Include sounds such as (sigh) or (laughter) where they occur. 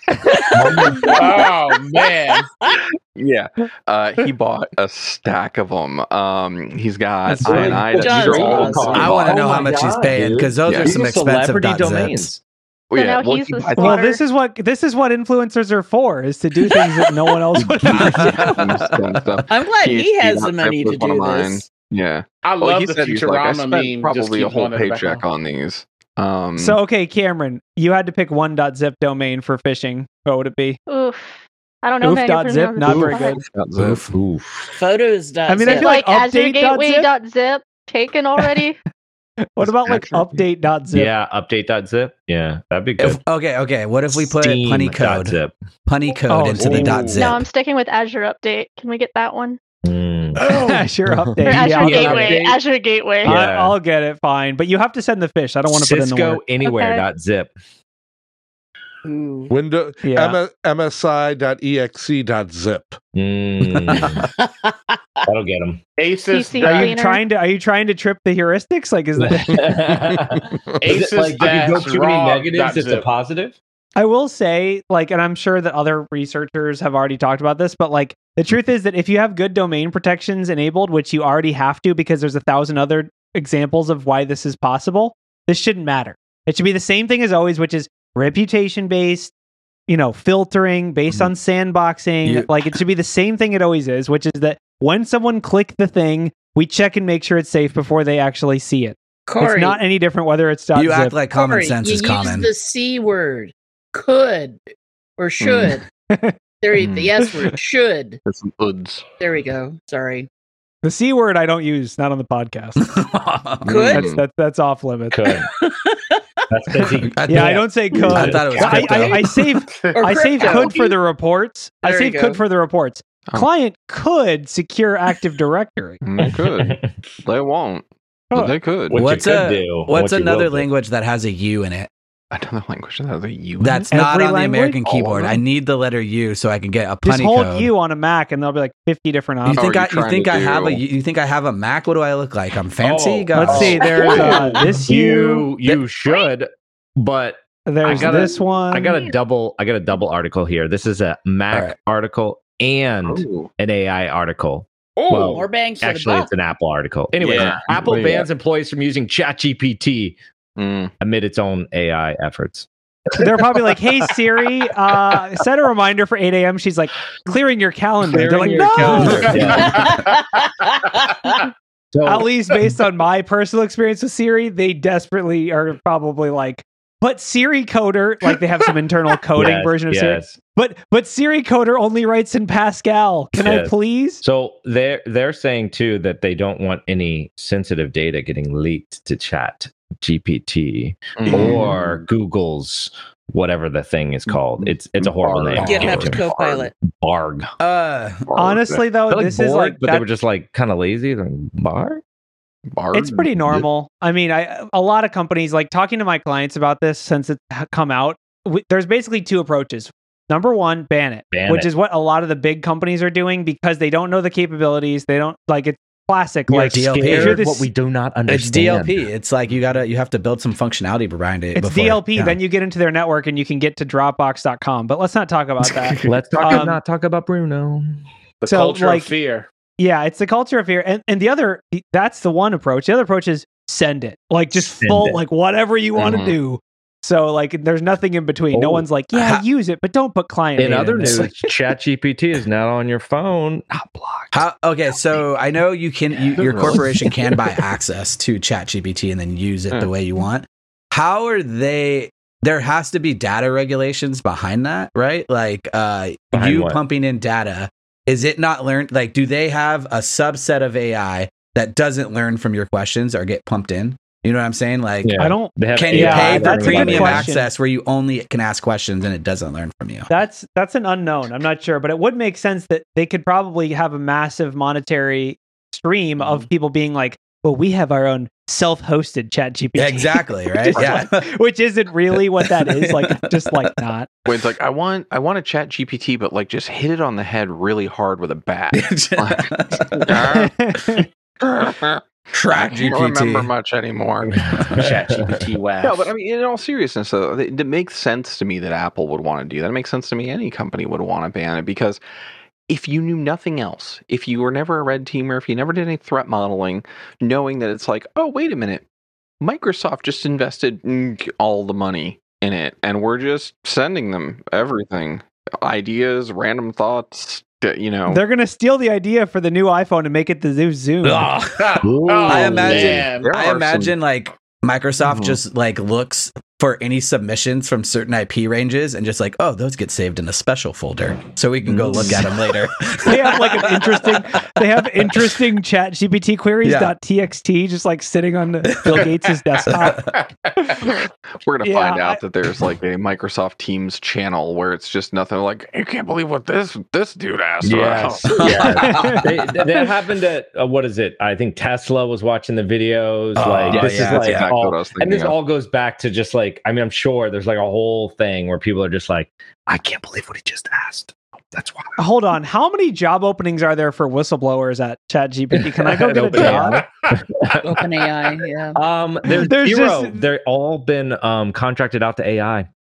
(laughs) oh man. Yeah, uh, he bought a stack of them. Um, he's got That's I really and I. cool. These are John's all. awesome. he I want to bought. know Oh how my much he's God, paying dude. because those Yeah. are These some are expensive dot zips. So Yeah, now well, he's he- the I think- Well, Water. this is what this is what influencers are for: is to do things that no one else (laughs) would. ever do. Some stuff. I'm glad he PhD has dot zip the money was to one of do mine. this. Yeah. I Well, love he the said he's like, I Futurama spent meme. just probably a keeps whole going in the paycheck background. on these. Hmm. Um, So okay, Cameron, you had to pick one .zip domain for phishing. What would it be? (laughs) (laughs) Oof. I don't know. Oof if I can dot zip, pronounce not it. very Oof. good. that's it. Oof. Photos dot I mean, I zip. feel like Like, as your update dot gateway dot zip taken already. What about like Actually- update.zip? (laughs) Yeah, update dot zip. Yeah, that'd be good. If, okay, okay. What if we put Steam punny dot code, zip. punny code Oh, into the ooh. dot zip? no, I'm sticking with Azure update. Can we get that one? Mm. (laughs) Azure Oh, update. Or Azure Yeah, I'll, get gateway. update. Azure gateway. Yeah. I- I'll get it fine. But you have to send the fish. I don't want to put in the Cisco word. anywhere Okay. dot zip. Ooh. (laughs) Window Yeah. M- E msi.exe.zip. Mm. That'll get them. Asus. PC dot- (laughs) Are you Cleaner. trying to are you trying to trip the heuristics? (laughs) Like is that Aces if you go dash too many raw negatives, dot it's a zip. positive. I will say, like, and I'm sure that other researchers have already talked about this, but like the truth is that if you have good domain protections enabled, which you already have to because there's a thousand other examples of why this is possible, this shouldn't matter. It should be the same thing as always, which is reputation based, you know, filtering based on Mm-hmm. sandboxing. You- Like it should be the same thing it always is, which is that when someone click the thing, we check and make sure it's safe before they actually see it. Corey, It's not any different whether it's You .zip. act like common Corey, sense you is common. Use (laughs) the c word could Hmm. or should. there, (laughs) you- the s word should. It's an uds. There we go. Sorry. the c word I don't use, not on the podcast. (laughs) Mm, Could. Hmm. That's that's that's off limits. (laughs) Could. That's 'cause he- Yeah, I don't say could. I thought it was I, crypto. I, I save Or I save crypto. could for the reports. I There you save could go. for the reports. Oh. Client could secure Active Directory. Mm, (laughs) Good. They won't. But Oh. they could. What you What's could a- do, What's what you will another do. language that has a U in it? Another language that has a U. in That's Every not on language? the American All of keyboard. them? I need the letter U so I can get a Just punny hold code. you on a Mac, and there'll be like fifty different You Oh, options. think you're I you trying think to I have a do- you think I have a Mac? What do I look like? I'm fancy. Oh, guys. Let's see. There's (laughs) uh, this you. you you should, but There's I gotta- this one. I got a double. I got a double article here. This is a Mac All right. article it. and Ooh. an AI article. Oh, Well, More bangs for Actually, the it's buck. an Apple article. Anyway, Yeah. Apple What do you bans employees from using ChatGPT Mm. amid its own AI efforts. They're probably like, "Hey Siri, uh, set a reminder for 8 a.m." She's (laughs) like, "Clearing your calendar." They're like, Clearing your "No." calendar. Yeah. No. at least based on my personal experience with Siri, they desperately are probably like, but Siri coder, like they have some (laughs) internal coding Yes, version of Siri. yes. But but Siri coder only writes in Pascal. Can I Yes. please? So they're they're saying too that they don't want any sensitive data getting leaked to Chat GPT mm, or Google's whatever the thing is Mm. called. It's it's a horrible name. Barg. Give it Barg. to GitHub me. Copilot. Barg. Uh, Honestly though, I like this Borg, is like but that- they were just like kind of lazy. Then Barg. Barg? it's pretty (laughs) normal. I mean, I a lot of companies like talking to my clients about this since it's ha- come out. W- there's basically two approaches. Number one, ban it, Ban which it. is what a lot of the big companies are doing because they don't know the capabilities. They don't like it's classic. You're like DLP. if you're Scared this- what we do not it's understand. DLP. It's like you gotta you have to build some functionality behind it. It's before- DLP. yeah. Then you get into their network and you can get to Dropbox.com. But let's not talk (laughs) about that. Let's talk Um, not talk about Bruno. The So, culture like- (laughs) of fear. yeah, it's the culture of fear. And and the other that's the one approach. The other approach is send it. Like just Send full, it. Mm-hmm. like whatever you want to Mhm. do. So like there's nothing in between. no Oh. one's like, yeah, Ha- use it, but don't put client. In data other this. news, (laughs) ChatGPT is now on your phone. Not blocked. How, okay, so I know you can you, your Really? corporation (laughs) can buy access to ChatGPT and then use it Hmm. the way you want. How are they? There has to be data regulations behind that, right? Like uh, Behind you what? pumping in data, is it not learned? Like, do they have a subset of AI that doesn't learn from your questions or get pumped in? You know what I'm saying? Like, Yeah. I don't. They have can AI you Yeah, pay for that's a good premium question. access where you only can ask questions and it doesn't learn (laughs) from you? That's that's an unknown. I'm not sure, but it would make sense that they could probably have a massive monetary stream Mm-hmm. of people being like, "Well, we have our own self-hosted chat GPT." exactly, (laughs) right? Just yeah. which isn't really what that is. Like, just like not. (laughs) Where it's like I want I want a chat GPT, but like just hit it on the head really hard with a (laughs) bat. (laughs) Track I don't remember (laughs) much anymore. (laughs) ChatGPT wow. No, (laughs) but I mean, in all seriousness, though, it, it makes sense to me that Apple would want to do that. It makes sense to me any company would want to ban it because if you knew nothing else, if you were never a red teamer, if you never did any threat modeling, knowing that it's like, oh, wait a minute, Microsoft just invested mm, all the money in it, and we're just sending them everything ideas, random thoughts, that, you know. They're gonna steal the idea for the new iPhone and make it the new Zoom. Ugh. Ah. Oh, I imagine- man. There are I some- imagine like Microsoft Mhm. just like looks for any submissions from certain IP ranges and just like, oh, those get saved in a special folder, so we can go look at them later. (laughs) They have like an (laughs) interesting. They have interesting Chat GPT queries dot txt just like sitting on the- Bill Gates' desktop. We're gonna Yeah, find out I- that there's like a Microsoft Teams channel where it's just nothing. Like you can't believe what this this dude asked. Yes. us." (laughs) yes. (laughs) They- they- that happened at uh, what is it? I think Tesla was watching the videos. Oh, like yeah, this is yeah, that's like exactly all, what I was and this thinking of. all goes back to just like I mean I'm sure there's like a whole thing where people are just like I can't believe what he just asked. That's why. Hold on, how many job openings are there for whistleblowers at Chat GPT? Can I go (laughs) At get a job? (laughs) OpenAI. Open AI. Yeah. (laughs) um, there's, There's zero. just- They're all been um contracted out to (laughs) AI.